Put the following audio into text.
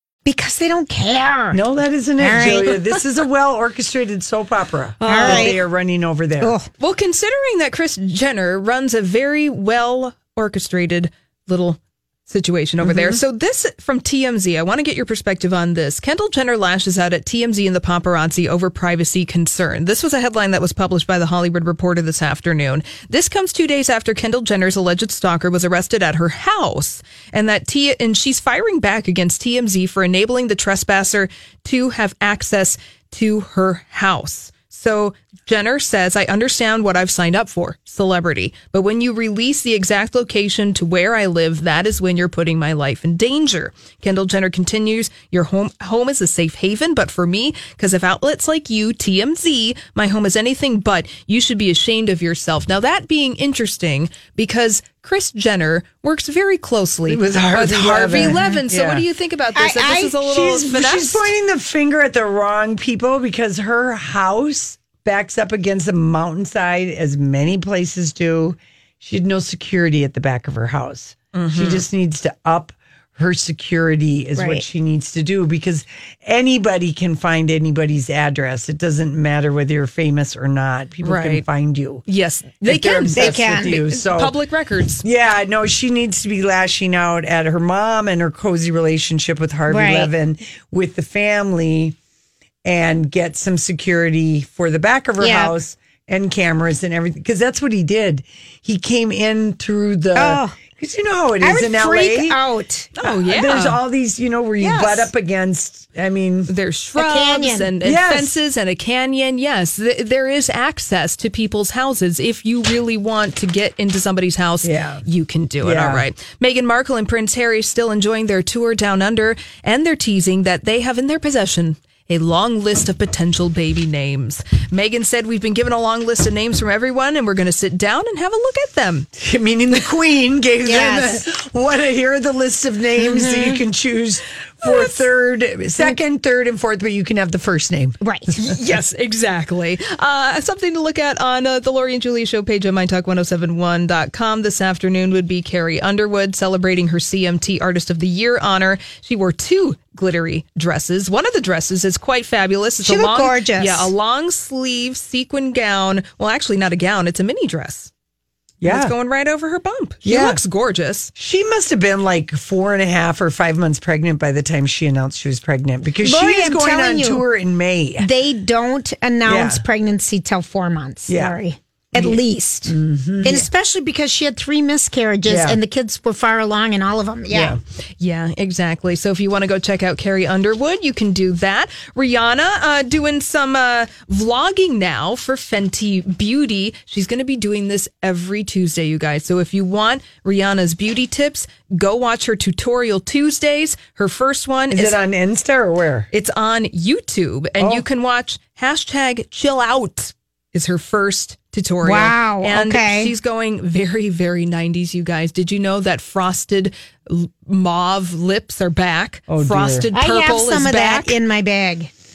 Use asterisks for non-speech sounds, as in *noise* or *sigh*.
Because they don't care. No, that isn't it, All right. Julia. This is a well orchestrated soap *laughs* opera All that right. they are running over there. Ugh. Well, considering that Chris Jenner runs a very well orchestrated little situation over Mm-hmm. there. So this from TMZ, I want to get your perspective on this. Kendall Jenner lashes out at TMZ and the paparazzi over privacy concern. This was a headline that was published by the Hollywood Reporter this afternoon. This comes 2 days after Kendall Jenner's alleged stalker was arrested at her house and that T and she's firing back against TMZ for enabling the trespasser to have access to her house. So Jenner says, I understand what I've signed up for, celebrity. But when you release the exact location to where I live, that is when you're putting my life in danger. Kendall Jenner continues, Your home home is a safe haven, but for me, because of outlets like you, TMZ, my home is anything but you should be ashamed of yourself. Now that being interesting because Chris Jenner works very closely With Harvey Levin. Levin. So Yeah. what do you think about this? I- That this I- is a little She's, finesse? she's pointing the finger at the wrong people because her house backs up against a mountainside, as many places do. She had no security at the back of her house. Mm-hmm. She just needs to up her security, is Right. what she needs to do because anybody can find anybody's address. It doesn't matter whether you're famous or not, people can Right. find you. Yes, they if they're can. obsessed They With can. you, so Public records. yeah, no, she needs to be lashing out at her mom and her cozy relationship with Harvey Right. Levin with the family and get some security for the back of her Yeah. house and cameras and everything. Because that's what he did. He came in through the. Oh. Because you know how it I is would in freak LA. out. Oh yeah, There's all these, you know, where you Yes. butt up against. I mean, there's shrubs canyon. and, and Mm-hmm. Yes. fences and a canyon. Yes, th- there is access to people's houses. If you really want to get into somebody's house, Yeah. you can do it. Yeah. All right. Meghan Markle and Prince Harry still enjoying their tour down under, and they're teasing that they have in their possession. A long list of potential baby names. Megan said, We've been given a long list of names from everyone, and we're going to sit down and have a look at them. *laughs* meaning the Queen gave Yes. Mm-hmm. them a, what a, here are the list of names that you can choose for third, second, third, and fourth, but you can have the first name. Right. *laughs* yes, exactly. Uh, something to look at on uh, the Lori and Julie show page on mytalk1071.com this afternoon would be Carrie Underwood celebrating her CMT Artist of the Year honor. She wore two glittery dresses. One of the dresses is quite fabulous. It's She a looked long, gorgeous. Yeah, a long sleeve sequin gown. Well, actually, not a gown, it's a mini dress. It's going right over her bump. She Yeah. looks gorgeous. She must have been like four and a half or five months pregnant by the time she announced she was pregnant because Lori, she is I'm going telling on you. tour in May. They don't announce Yeah. pregnancy till four months. Yeah. Mm-hmm. Sorry. At least. And especially because she had three miscarriages Yeah. and the kids were far along in all of them. Yeah. Yeah, exactly. So if you want to go check out Carrie Underwood, you can do that. Rihanna uh, doing some uh, vlogging now for Fenty Beauty. She's going to be doing this every Tuesday, you guys. So if you want Rihanna's beauty tips, go watch her tutorial Tuesdays. Her first one Is is it on Insta or where? it's on YouTube, and Oh. you can watch hashtag chill out is her first tutorial. Wow, And okay. she's going very, very 90s, you guys. Did you know that frosted l- mauve lips are back? Oh, dear. frosted I purple have some is of back. that in my bag.